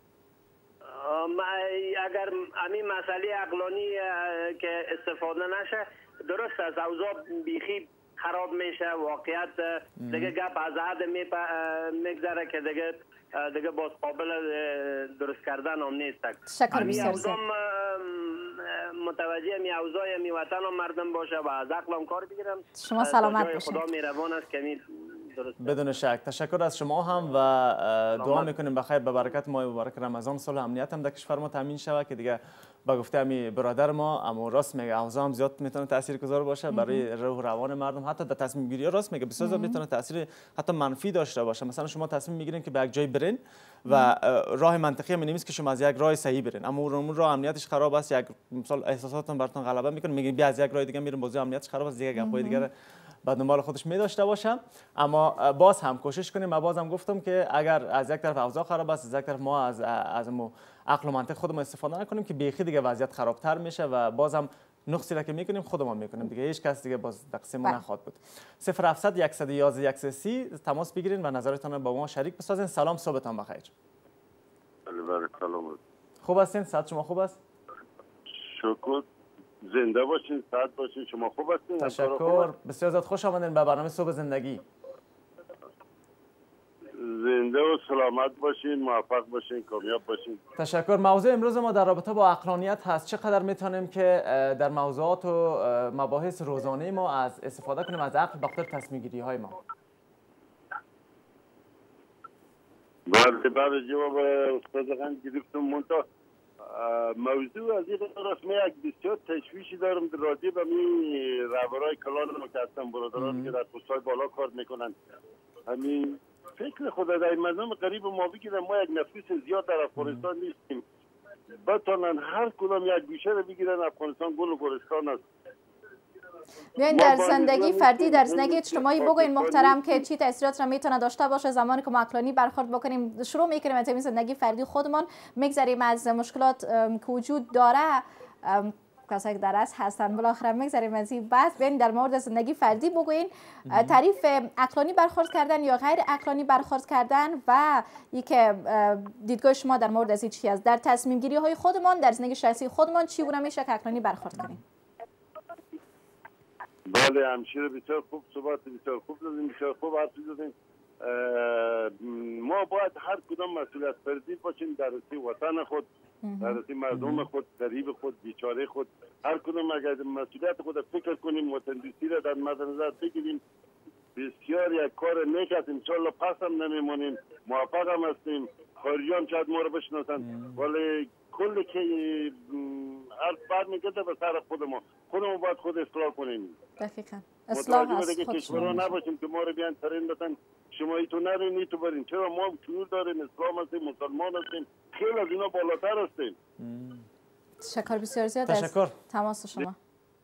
اگر همین مسئله عقلانی که استفاده نشه درست است. اوضاع بیخی خراب میشه واقعیت دیگه گپ از حد میگذره که دیگه دیگه باز قابل درست کردن هم نیست. شکر بسیار متوجه می اوضاع می وطن و مردم باشه و از عقلم کار بگیرم شما سلامت باشید خدا میروان است که بدون شک. تشکر از شما هم و دعا می‌کنیم. بخیر به برکت ماه مبارک رمضان. صلح امنیت هم در کشور ما تامین شود که دیگه با گفته امی برادر ما اما راست میگه اوضاع هم زیاد می‌تونه تاثیرگذار باشه. برای روح روان مردم حتی در تصمیم گیری راست میگه. بسیار زیاد می‌تونه تاثیر حتی منفی داشته باشه. مثلا شما تصمیم می‌گیرین که به یک جای برین و راه منطقی هم نیست که شما از یک راه صحیح برین. اما اون راه امنیتش خراب است. یک مثلا احساساتتون براتون غلبه می‌کنه. میگین بیا از یک راه دیگه میریم. بازی امنیتش خراب است. دیگه گپای دیگه بعد دنبال خودش می داشته باشم. اما باز هم کوشش کنیم و بازم گفتم که اگر از یک طرف اوضاع خراب است از یک طرف ما از از عقل و منطق خودمون استفاده نکنیم که بیخی دیگه وضعیت خرابتر میشه و بازم نقصی را که می‌کنیم خودمان می‌کنیم دیگه. هیچ کس دیگه باز قسم ما بله. نخواهد بود. 0700 111 130 تماس بگیرین و نظرتان را با ما شریک بسازین. سلام صبحتان بخیر. بله بله سلام خوب هستین؟ صحت شما خوب است؟ شکر. زنده باشین سعد باشین شما خوب هستین. تشکر؟ بسیار زیاد خوش آمدین به برنامه صبح زندگی. زنده و سلامت باشین موفق باشین کامیاب باشین. تشکر. موضوع امروز ما در رابطه با اقلانیت هست. چقدر می‌تونیم که در موضوعات و مباحث روزانه ما از استفاده کنیم از عقل به خاطر تصمیم گیری های ما؟ بله بله جواب استاد گرفتم. منتها موضوع از این راست من یک بسیار تشویشی دارم در راجع به می رهبرای کلان هستن برادران که در پستهای بالا کار می‌کنن. همین فکر خود در مردم قریب ما بگیرن ما یک نفوس زیاد در افغانستان نیستیم. بتانن هر کدام یک گوشه رو بگیرن افغانستان گل و گلستان است. بیاین در زندگی فردی در. زندگی اجتماعی بگوین محترم که. چی تاثیرات را می‌تونه داشته باشه زمانی که ما عقلانی برخورد بکنیم. شروع می‌کنیم از زندگی فردی خودمان میگذریم از مشکلات که وجود داره. کسایی که در از هستن بالاخره میگذریم از این بحث. بیاین در مورد زندگی فردی بگوین. تعریف عقلانی برخورد کردن یا غیر عقلانی برخورد کردن و که دیدگاه شما در مورد از این چی است. در تصمیم گیری های خودمان در زندگی شخصی خودمان چی گونه میشه که عقلانی برخورد کنیم؟ بله همشیره بسیار خوب صحبت بسیار خوب دادیم بسیار خوب حرفی اه، ما باید هر کدام مسئولیت پذیر باشیم در وطن خود در مردم خود غریب خود بیچاره خود هر کدام اگر مسئولیت خود فکر کنیم وطن دوستی را در مد نظر بگیریم. بسیار یک کار نیک است انشالله پس هم نمیمانیم موفق هم هستیم. خارجیان شاید ما رو بشناسن. ولی کل که م، حرف برمیگرده به سر خود ما خودمون باید خود اصلاح کنیم. دقیقا اصلاح از خود شما نباشیم که ما رو بیان ترین بتن. شما ای تو نرین ای تو برین. چرا؟ ما شعور داریم. اسلام هستیم. مسلمان هستیم. خیلی از اینا بالاتر هستیم. تشکر بسیار زیاد. تشکر. از تماس شما.